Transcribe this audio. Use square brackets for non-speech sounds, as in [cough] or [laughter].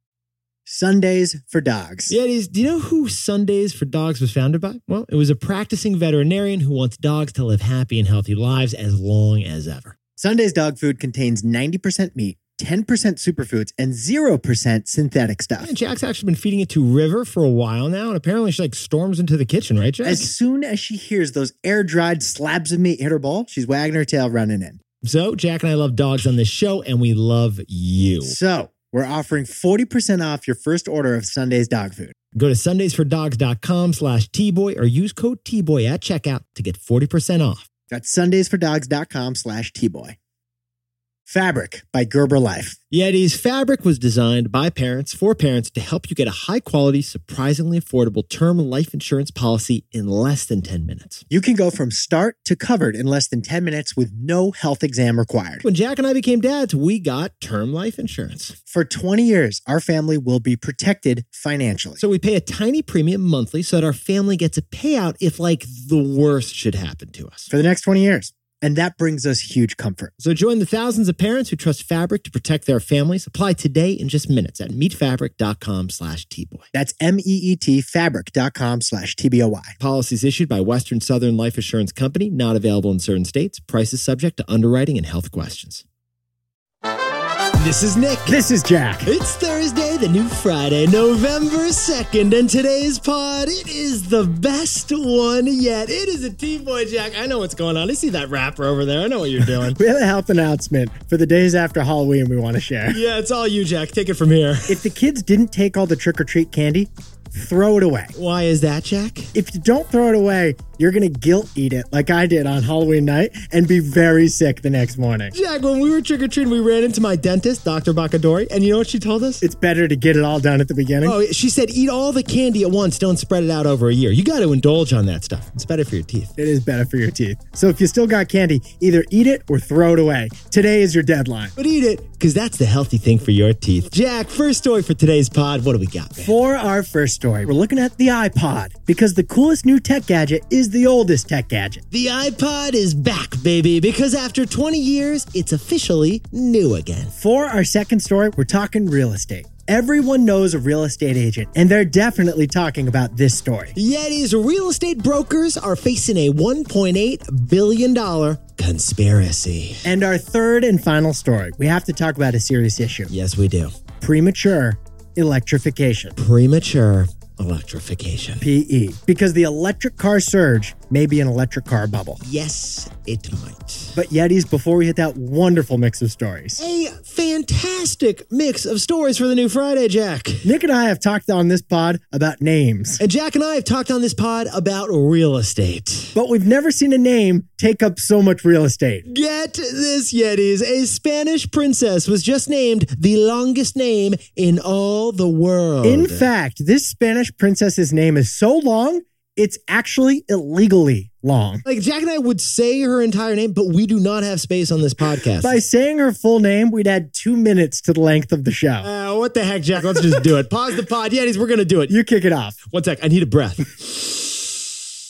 Sundays for dogs. Yeah, it is. Do you know who Sundays for Dogs was founded by? Well, it was a practicing veterinarian who wants dogs to live happy and healthy lives as long as ever. Sunday's dog food contains 90% meat, 10% superfoods, and 0% synthetic stuff. And Jack's actually been feeding it to River for a while now, and apparently she like storms into the kitchen, right, Jack? As soon as she hears those air dried slabs of meat hit her bowl, she's wagging her tail running in. so Jack and I love dogs on this show, and we love you. So we're offering 40% off your first order of Sunday's dog food. Go to sundaysfordogs.com slash tboy or use code tboy at checkout to get 40% off. That's sundaysfordogs.com slash tboy. Fabric by Gerber Life. Yeti's fabric was designed by parents for parents to help you get a high quality, surprisingly affordable term life insurance policy in less than 10 minutes. You can go from start to covered in less than 10 minutes with no health exam required. When Jack and I became dads, we got term life insurance. For 20 years, our family will be protected financially. So we pay a tiny premium monthly so that our family gets a payout if, like, the worst should happen to us. for the next 20 years. And that brings us huge comfort. So join the thousands of parents who trust Fabric to protect their families. Apply today in just minutes at meetfabric.com slash tboy. That's E M-E-E-T fabric.com slash T-B-O-Y. Policies issued by Western Southern Life Assurance Company, not available in certain states. Prices subject to underwriting and health questions. This is Nick. This is Jack. It's Thursday, the new Friday, November 2nd, and today's pod, it is the best one yet. It is a T-Boy Jack. I know what's going on. I see that rapper over there. I know what you're [laughs] doing. We have a health announcement for the days after Halloween we want to [laughs] share. yeah, it's all you, Jack. Take it from here. If the kids didn't take all the trick or treat candy, throw it away. Why is that, Jack? If you don't throw it away, you're going to guilt eat it like I did on Halloween night and be very sick the next morning. Jack, when we were trick-or-treating, we ran into my dentist, Dr. Bakadori, and you know what she told us? It's better to get it all done at the beginning. Oh, she said, eat all the candy at once. Don't spread it out over a year. You got to indulge on that stuff. It's better for your teeth. It is better for your teeth. So if you still got candy, either eat it or throw it away. Today is your deadline. But eat it, because that's the healthy thing for your teeth. Jack, first story for today's pod. What do we got, man? For our first story, we're looking at the iPod because the coolest new tech gadget is the oldest tech gadget. The iPod is back, baby, because after 20 years, it's officially new again. For our second story, we're talking real estate. Everyone knows a real estate agent, and they're definitely talking about this story. Yeti's real estate brokers are facing a $1.8 billion conspiracy. And our third and final story, we have to talk about a serious issue Yes, we do. premature electrification, Premature electrification. PE, because the electric car surge may be an electric car bubble. Yes, it might. But Yetis, before we hit that wonderful mix of stories, a fantastic mix of stories for the new Friday, Jack. Nick and I have talked on this pod about names. And Jack and I have talked on this pod about real estate. but we've never seen a name take up so much real estate. Get this, Yetis. A Spanish princess was just named the longest name in all the world. In fact, this Spanish princess's name is so long, it's actually illegally long. like Jack and I would say her entire name, but we do not have space on this podcast. By saying her full name, we'd add two minutes to the length of the show. Uh, what the heck, Jack? Let's just do it. Pause the pod. Yetis, we're going to do it. You kick it off. One sec, I need a breath.